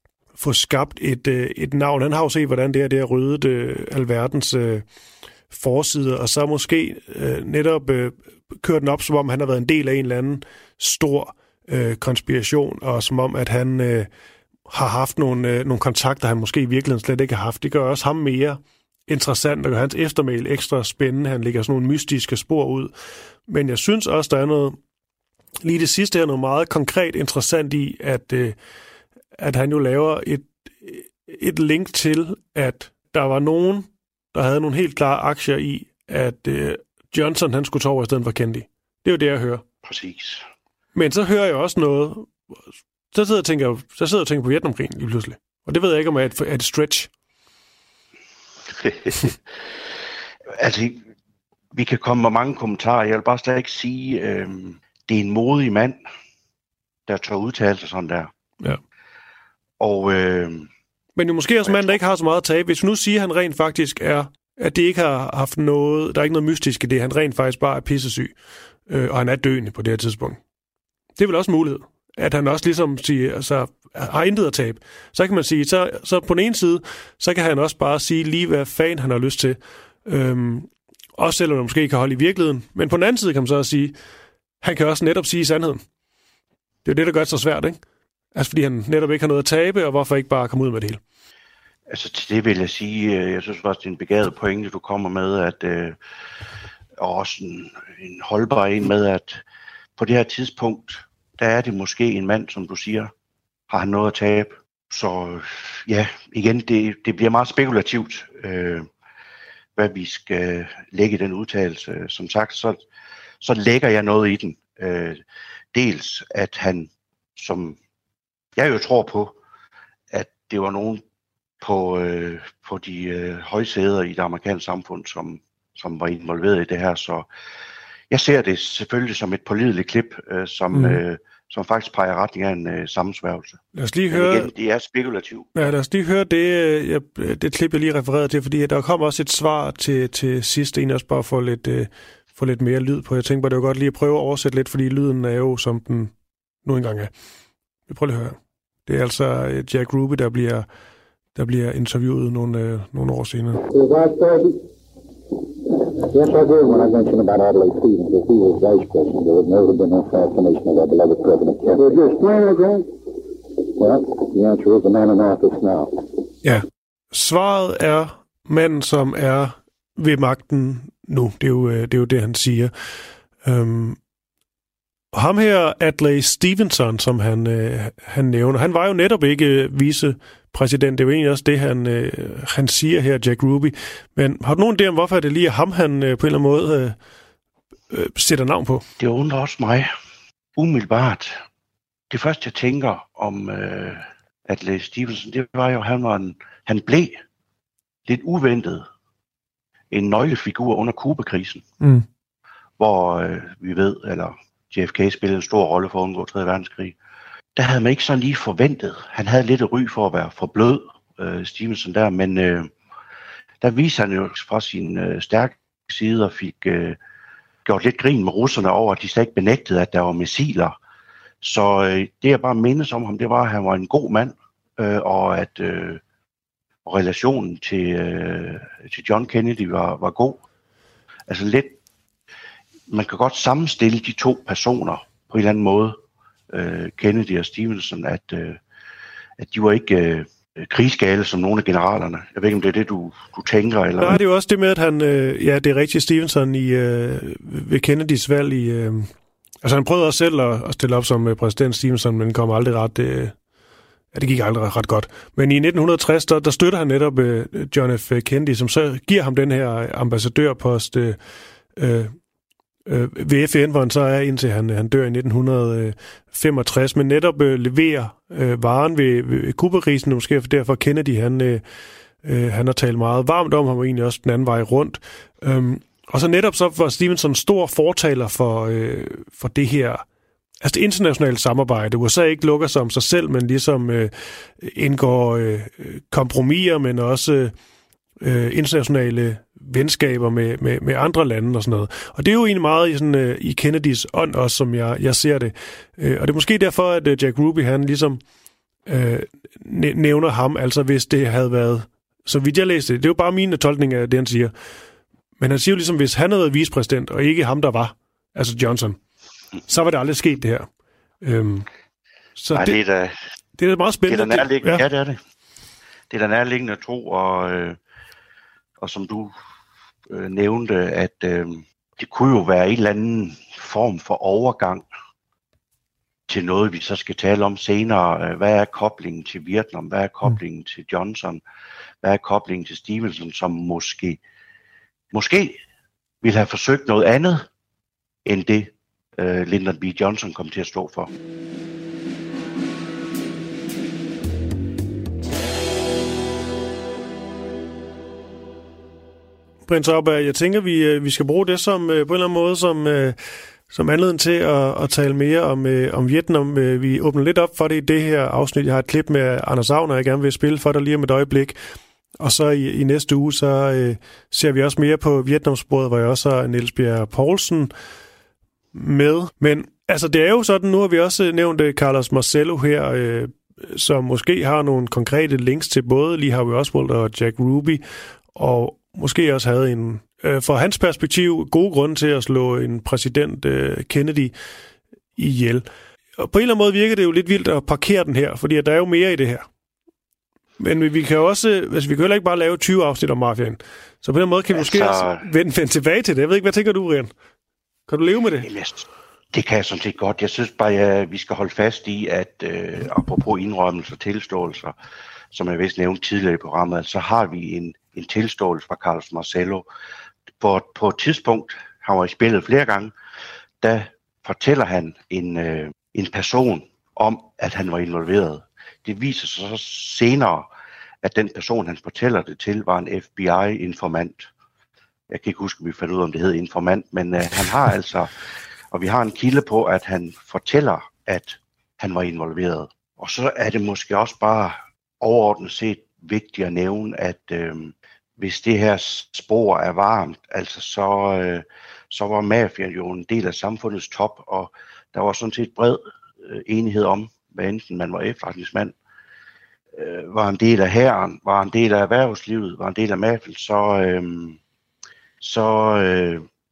få skabt et, øh, et navn. Han har jo set, hvordan det her det har ryddet øh, alverdens øh, forside, og så måske øh, netop øh, kørt den op, som om han har været en del af en eller anden stor øh, konspiration, og som om, at han øh, har haft nogle, øh, nogle kontakter, han måske i virkeligheden slet ikke har haft. Det gør også ham mere interessant, og gør hans eftermæl ekstra spændende. Han lægger sådan nogle mystiske spor ud. Men jeg synes også, der er noget, lige det sidste her, noget meget konkret interessant i, at, øh, at han jo laver et, et link til, at der var nogen, der havde nogle helt klare aktier i, at øh, Johnson han skulle tage over i stedet for Kennedy. Det er jo det, jeg hører. Præcis. Men så hører jeg også noget, så sidder jeg og tænker, så sidder jeg og tænker på Vietnamkrigen lige pludselig. Og det ved jeg ikke, om er et, er et stretch. altså, vi kan komme med mange kommentarer. Jeg vil bare slet ikke sige, øh, det er en modig mand, der tør udtale sig sådan der. Ja. Og øh, Men jo måske også mand, der ikke har så meget at tabe. Hvis vi nu siger, at han rent faktisk er, at det ikke har haft noget, der er ikke noget mystisk i det, han rent faktisk bare er pissesyg, øh, og han er døende på det her tidspunkt. Det er vel også en mulighed, at han også ligesom siger, altså, har intet at tabe. Så kan man sige, så, så på den ene side, så kan han også bare sige lige, hvad fan han har lyst til. Øhm, også selvom han måske ikke kan holde i virkeligheden. Men på den anden side kan man så også sige, han kan også netop sige sandheden. Det er det, der gør det så svært, ikke? Altså fordi han netop ikke har noget at tabe, og hvorfor ikke bare komme ud med det hele? Altså til det vil jeg sige, øh, jeg synes faktisk, det er en begavet pointe, du kommer med, at øh, og også en, en holdbar en med, at på det her tidspunkt, der er det måske en mand, som du siger, har han noget at tabe. Så øh, ja, igen, det, det bliver meget spekulativt, øh, hvad vi skal lægge i den udtalelse. Som sagt, så, så lægger jeg noget i den. Øh, dels, at han, som jeg jo tror på, at det var nogen på, øh, på de øh, højsæder i det amerikanske samfund, som, som var involveret i det her. Så jeg ser det selvfølgelig som et pålideligt klip, øh, som, mm. øh, som faktisk peger retning af en øh, sammensværgelse. Lad os lige høre... igen, det er spekulativt. Ja, lad os lige høre det, øh, jeg, det klip, jeg lige refererede til, fordi der kom også et svar til, til sidst, en også bare for lidt, øh, få lidt mere lyd på. Jeg tænkte bare, det var godt lige at prøve at oversætte lidt, fordi lyden er jo, som den nu engang er. Vi prøver lige at høre. Det er altså øh, Jack Ruby, der bliver, der bliver interviewet nogle, øh, nogle år senere. Yes, I did when I mentioned about Adlai Stevens. If he was vice president, there would never have been no assassination of our beloved President Kennedy. Would you explain again? Well, the answer is the man in office now. Ja. Svaret er manden, som er ved magten nu. Det er jo øh, det, er jo det han siger. Øhm, ham her, Adlai Stevenson, som han, øh, han nævner, han var jo netop ikke vicepræsident. Det er jo egentlig også det, han, øh, han siger her, Jack Ruby. Men har du nogen idé om, hvorfor er det lige ham, han øh, på en eller anden måde øh, øh, sætter navn på? Det undrer også mig umiddelbart. Det første, jeg tænker om øh, Adlai Stevenson, det var jo, at han, var en, han blev lidt uventet en nøglefigur under Kuba-krisen, Mm. hvor øh, vi ved, eller JFK spillede en stor rolle for at undgå 3. verdenskrig. Der havde man ikke sådan lige forventet. Han havde lidt ry for at være for blød, øh, Stevenson der, men øh, der viser han jo fra sin øh, stærke side og fik øh, gjort lidt grin med russerne over, at de slet ikke benægtede, at der var missiler. Så øh, det jeg bare mindes om ham, det var, at han var en god mand, øh, og at øh, relationen til, øh, til John Kennedy var, var god. Altså lidt, man kan godt sammenstille de to personer på en eller anden måde, øh, Kennedy og Stevenson, at, øh, at de var ikke øh, krigsgale som nogle af generalerne. Jeg ved ikke, om det er det, du, du tænker? Eller... Nej, det er jo også det med, at han, øh, ja, det er rigtigt, Stevenson i, øh, ved Kennedys valg i, øh, altså han prøvede også selv at, at stille op som øh, præsident Stevenson, men kom aldrig ret, øh, ja, det gik aldrig ret godt. Men i 1960, der, der støtter han netop øh, John F. Kennedy, som så giver ham den her ambassadørpost øh, øh, øh, ved FN, hvor han så er, indtil han, han dør i 1965, øh, men netop øh, leverer øh, varen ved, ved Kuba-krisen, og måske derfor Kennedy, han, øh, øh, han har talt meget varmt om ham, og egentlig også den anden vej rundt. Øhm, og så netop så var Stevenson stor fortaler for, øh, for det her altså det internationale samarbejde. USA ikke lukker sig om sig selv, men ligesom øh, indgår øh, kompromiser, men også øh, internationale venskaber med, med, med andre lande og sådan noget. Og det er jo egentlig meget i, sådan, øh, i Kennedys ånd også, som jeg, jeg ser det. Øh, og det er måske derfor, at øh, Jack Ruby, han ligesom øh, nævner ham, altså hvis det havde været, så vidt jeg læste det, det er jo bare min tolkning af det, han siger. Men han siger jo ligesom, hvis han havde været vicepræsident, og ikke ham, der var, altså Johnson, så var det aldrig sket, det her. Øhm, så Nej, det, det, er da, det er meget det er spændende. da nærliggende. Ja. ja, det er det. Det er da nærliggende at tro, og, øh, og som du øh, nævnte, at øh, det kunne jo være en eller anden form for overgang til noget, vi så skal tale om senere. Øh, hvad er koblingen til Vietnam? Hvad er koblingen mm. til Johnson? Hvad er koblingen til Stevenson, som måske, måske ville have forsøgt noget andet, end det øh, Lyndon B. Johnson kom til at stå for. Prins Auberg, jeg tænker, vi, øh, vi skal bruge det som øh, på en eller anden måde som, øh, som anledning til at, at tale mere om, om Vietnam. Vi åbner lidt op for det i det her afsnit. Jeg har et klip med Anders Agner, jeg gerne vil spille for dig lige om et øjeblik. Og så i, i næste uge, så øh, ser vi også mere på Vietnamsbrødet, hvor jeg også har Niels Bjerg Poulsen med. Men altså, det er jo sådan, nu har vi også nævnt øh, Carlos Marcelo her, øh, som måske har nogle konkrete links til både Lee Harvey Oswald og Jack Ruby, og måske også havde en, øh, fra hans perspektiv, gode grunde til at slå en præsident øh, Kennedy ihjel. Og på en eller anden måde virker det jo lidt vildt at parkere den her, fordi der er jo mere i det her. Men vi- kan også, altså vi kan heller ikke bare lave 20 afsnit om mafiaen. Så på den måde kan vi måske Altså- også vende, vende tilbage til det. Jeg ved ikke, hvad tænker du, Rian? Kan du leve med det? Det kan jeg sådan set godt. Jeg synes bare, at vi skal holde fast i, at øh, apropos indrømmelser og tilståelser, som jeg vist nævnte tidligere i programmet, så har vi en, en tilståelse fra Carlos Marcello. På, på et tidspunkt, han var i spillet flere gange, der fortæller han en, øh, en person om, at han var involveret. Det viser sig så senere, at den person, han fortæller det til, var en FBI-informant. Jeg kan ikke huske, om vi fandt ud af, om det hed informant, men øh, han har altså, og vi har en kilde på, at han fortæller, at han var involveret. Og så er det måske også bare overordnet set vigtigt at nævne, at øh, hvis det her spor er varmt, altså så, øh, så var mafian jo en del af samfundets top, og der var sådan set bred øh, enighed om, hvad enten man var efterretningsmand, øh, var en del af hæren, var en del af erhvervslivet, var en del af mafien, så, øh, så øh,